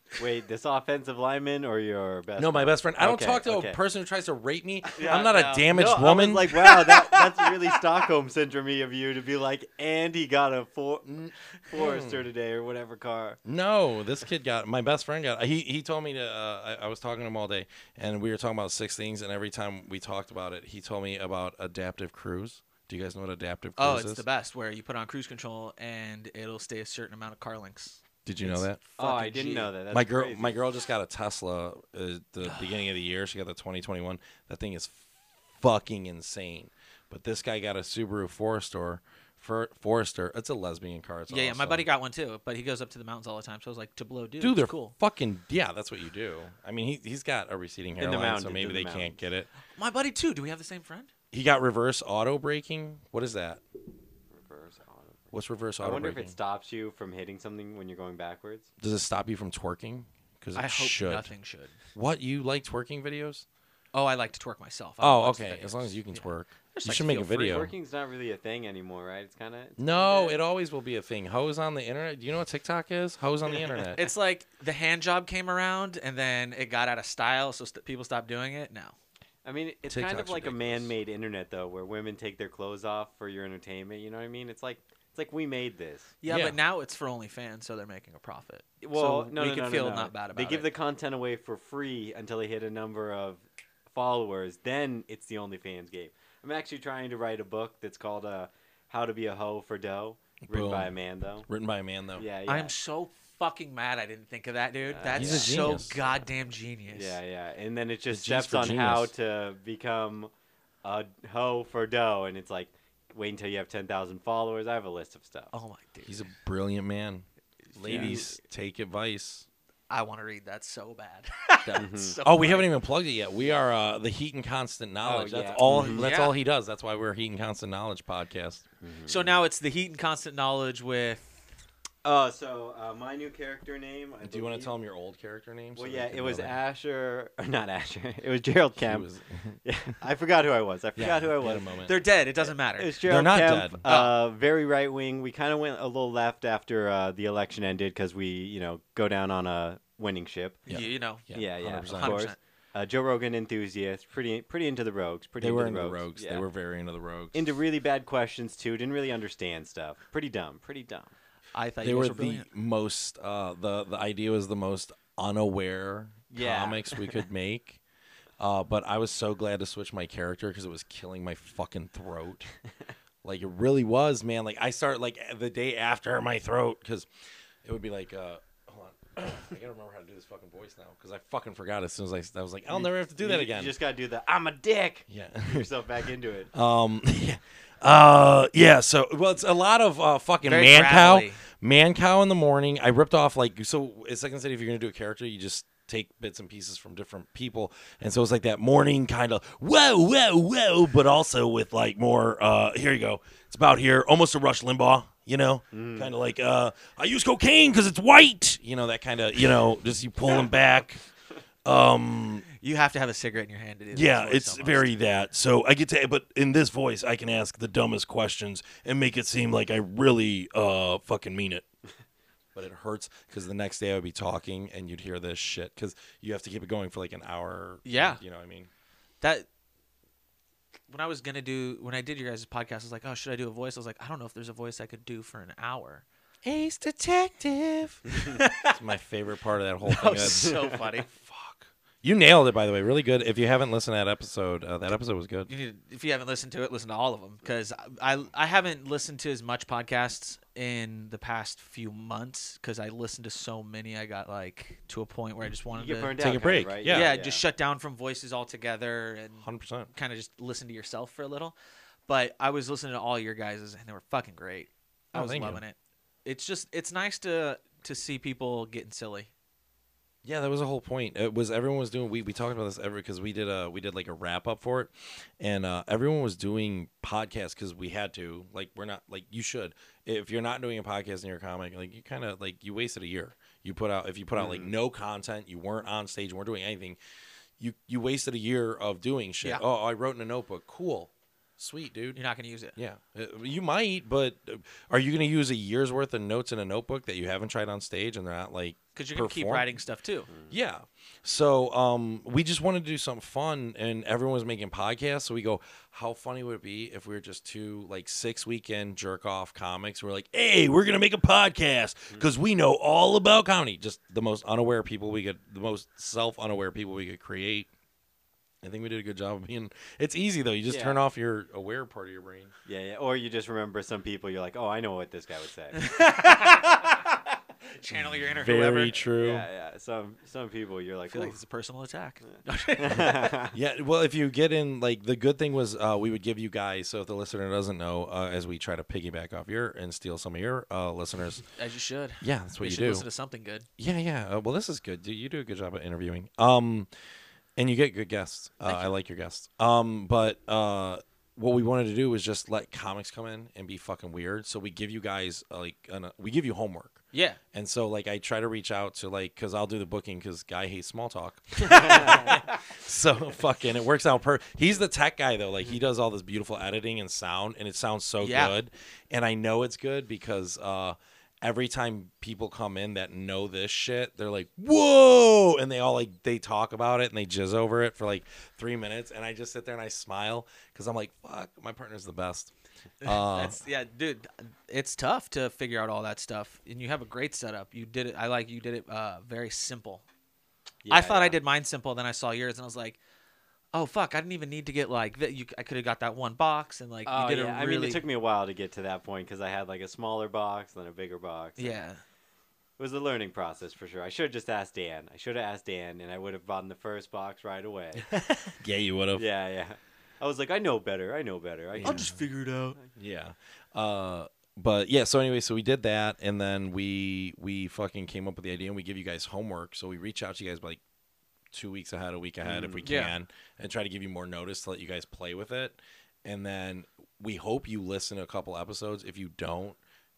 Wait, this offensive lineman or your best? No, my best friend. I don't Okay, talk to okay. a person who tries to rape me. Yeah, I'm not no. a damaged No, I was woman. like, wow, that, that's really Stockholm syndrome of you to be like, and he got a for- Forester today or whatever car. No, this kid got my best friend got. He he told me to. Uh, I, I was talking to him all day, and we were talking about six things. And every time we talked about it, he told me about adaptive cruise. Do you guys know what adaptive cruise Oh, is? it's the best where you put on cruise control and it'll stay a certain amount of car links. Did you know that? Oh, I Fucking didn't G. know that. That's my girl, crazy. my girl just got a Tesla. Uh, the beginning of the year, she got the 2021. That thing is fucking insane. But this guy got a Subaru Forester. For Forester, it's a lesbian car. It's Yeah, yeah. My awesome. buddy got one too, but he goes up to the mountains all the time. So I was like, to blow dude, Dude, it's they're cool. fucking yeah. That's what you do. I mean, he he's got a receding the hairline, so mountains, maybe in they the can't mountains. get it. My buddy too. Do we have the same friend? He got reverse auto braking. What is that? Reverse auto. What's reverse I auto wonder if braking? it stops you from hitting something when you're going backwards. Does it stop you from twerking? Because it I hope should. nothing should. What you like twerking videos? Oh, I like to twerk myself. I Oh, watch the okay. As long as you can videos. twerk, Just you like should to make a feel free video. Working's not really a thing anymore, right? It's kind of No, it always will be a thing. Hoes on the internet. Do you know what TikTok is? Hoes on the internet. It's like the hand job came around and then it got out of style, so st- people stopped doing it. Now, I mean, it's kind of TikTok's like a ridiculous. man-made internet though, where women take their clothes off for your entertainment. You know what I mean? It's like it's like we made this. yeah, Yeah. but now it's for OnlyFans, so they're making a profit. Well, so no, we no, can no, no, feel no. not bad about They give it. the content away for free until they hit a number of followers. Then it's the OnlyFans game. I'm actually trying to write a book that's called uh, "How to Be a Hoe for Dough," written by Boom. a man though. Written by a man though. Yeah, yeah. I'm so fucking mad I didn't think of that, dude. Uh, That's He's a so genius. goddamn genius. Yeah, yeah. And then it just The G's steps for on how genius. to become a hoe for dough. And it's like, wait until you have 10,000 followers. I have a list of stuff. Oh my dude. He's a brilliant man. Ladies, take advice. I want to read that so bad. Mhm. So Oh, we funny. haven't even plugged it yet. We are uh, the Heat and Constant Knowledge. that's yeah. all. Mhm. That's Yeah. all he does. That's why we're Heat and Constant Knowledge podcast. So now it's the heat and constant knowledge with. Uh, so uh, my new character name. I Do you want believe- to tell him your old character name? so Well, they yeah, can it know was that Asher. Or not Asher. It was Gerald he Kemp. was- Yeah, I forgot who I was. I forgot who I he had was. a moment. They're dead. It doesn't It matter. was Gerald not Kemp, dead. Oh. Uh, very right wing. We kind of went a little left after uh, the election ended because we, you know, go down on a winning ship. You, you know. Yeah, yeah, 100%. of course. 100%. Uh, Joe Rogan enthusiast, pretty pretty into the rogues, pretty They into were the into the rogues. rogues. They yeah. were very into the rogues. into really bad questions too. Didn't really understand stuff. Pretty dumb. Pretty dumb. I thought they you guys were were the brilliant. most. Uh, the the idea was the most unaware Yeah. comics we could make. Uh, but I was so glad to switch my character because it was killing my fucking throat. like it really was, man. Like I start like the day after my throat because it would be like, uh, hold on, I gotta remember how to do this fucking voice now because I fucking forgot as soon as I, I was like, I'll never have to do that You- again. You just gotta do the I'm a dick. yeah. Get yourself back into it. Um, yeah. Uh, yeah. So, well, it's a lot of uh, fucking Very man cow, gravelly. man cow in the morning. I ripped off like so. At Second City, if you're gonna do a character, you just take bits and pieces from different people, and so it's like that morning kind of whoa, whoa, whoa, but also with like more. Uh, here you go. It's about here, almost a Rush Limbaugh. You know, Mm. kind of like uh, I use cocaine because it's white. You know that kind of you know just you pull them back. Um, You have to have a cigarette in your hand. to do this yeah, voice it's almost. very that. So I get to, but in this voice, I can ask the dumbest questions and make it seem like I really uh fucking mean it. But it hurts because the next day I would be talking and you'd hear this shit because you have to keep it going for like an hour. Yeah. you know what I mean. that when I was gonna do when I did your guys' podcast, I was like, oh, should I do a voice? I was like, I don't know if there's a voice I could do for an hour. Ace Detective. It's my favorite part of that whole That thing. was That's- so funny. fuck. You nailed it, by the way. Really good. If you haven't listened to that episode, uh, that episode was good. You need, if you haven't listened to it, listen to all of them because I, I I haven't listened to as much podcasts in the past few months because I listened to so many. I got like to a point where I just You wanted get to burned Take out. a kinda, break, right? yeah, yeah. just shut down from voices altogether and Hundred percent. kind of just listen to yourself for a little. But I was listening to all your guys's and they were fucking great. I Oh, was thank you. loving it. It's just it's nice to to see people getting silly. Yeah, that was the whole point. It was everyone was doing. We, we talked about this every because we did a we did like a wrap up for it, and uh, everyone was doing podcasts because we had to. Like we're not like you should if you're not doing a podcast and you're a comic like you kind of like you wasted a year. You put out if you put out like no content, you weren't on stage, you weren't doing anything. You you wasted a year of doing shit. Yeah. Oh, I wrote in a notebook. Cool. Sweet, dude. You're not gonna use it. Yeah, Uh, you might, but uh, are you going to use a year's worth of notes in a notebook that you haven't tried on stage and they're not like? Because you're gonna keep perform- Mm. writing stuff too. Yeah. So um, we just wanted to do something fun, and everyone was making podcasts. So we go, how funny would it be if we were just two like six weekend jerk off comics? We're like, hey, we're gonna make a podcast Mm-hmm. because we know all about comedy. Just the most unaware people we could, the most self unaware people we could create. I think we did a good job of being. It's easy though. You just Yeah. turn off your aware part of your brain. Yeah, yeah. Or you just remember some people. You're like, oh, I know what this guy would say. Channel your inner Very whoever. true. yeah, yeah. Some some people. You're I like, feel like "Ooh." it's a personal attack. Yeah, well, if you get in, like the good thing was uh, we would give you guys. So if the listener doesn't know, uh, as we try to piggyback off your and steal some of your uh, listeners, As you should. yeah, that's We what you should do. listen to something good. yeah, yeah. Uh, well, this is good. Do you do a good job at interviewing? Um, and you get good guests. Uh, I like your guests. Um, but uh, what we wanted to do was just let comics come in and be fucking weird. So we give you guys uh, like an, we give you homework. Yeah. And so like I try to reach out to like because I'll do the booking because guy hates small talk. so fucking it works out. Per he's the tech guy though. Like he does all this beautiful editing and sound, and it sounds so Yeah. good. And I know it's good because uh, every time people come in that know this shit, they're like whoa, and they all like they talk about it and they jizz over it for like three minutes, and I just sit there and I smile because I'm like fuck, my partner's the best. Uh, That's yeah, dude. It's tough to figure out all that stuff, and you have a great setup. You did it. I like you did it uh, very simple. I Yeah, thought I yeah. did mine simple, then I saw yours, and I was like, "Oh fuck! I didn't even need to get like that. You, I could have got that one box, and like Oh, you did yeah. a I mean, really it took me a while to get to that point because I had like a smaller box, then a bigger box. yeah, It was a learning process for sure. I should have just asked Dan. I should have asked Dan, and I would have bought in the first box right away. yeah, you would have. yeah, yeah. I was like, I know better. I know better. I Yeah. can just figure it out." Yeah. Uh but yeah, so anyway, so we did that and then we we fucking came up with the idea and we give you guys homework. So we reach out to you guys like two weeks ahead, a week ahead if we Mm. Yeah. can, and try to give you more notice to let you guys play with it. And then we hope you listen to a couple episodes. If you don't,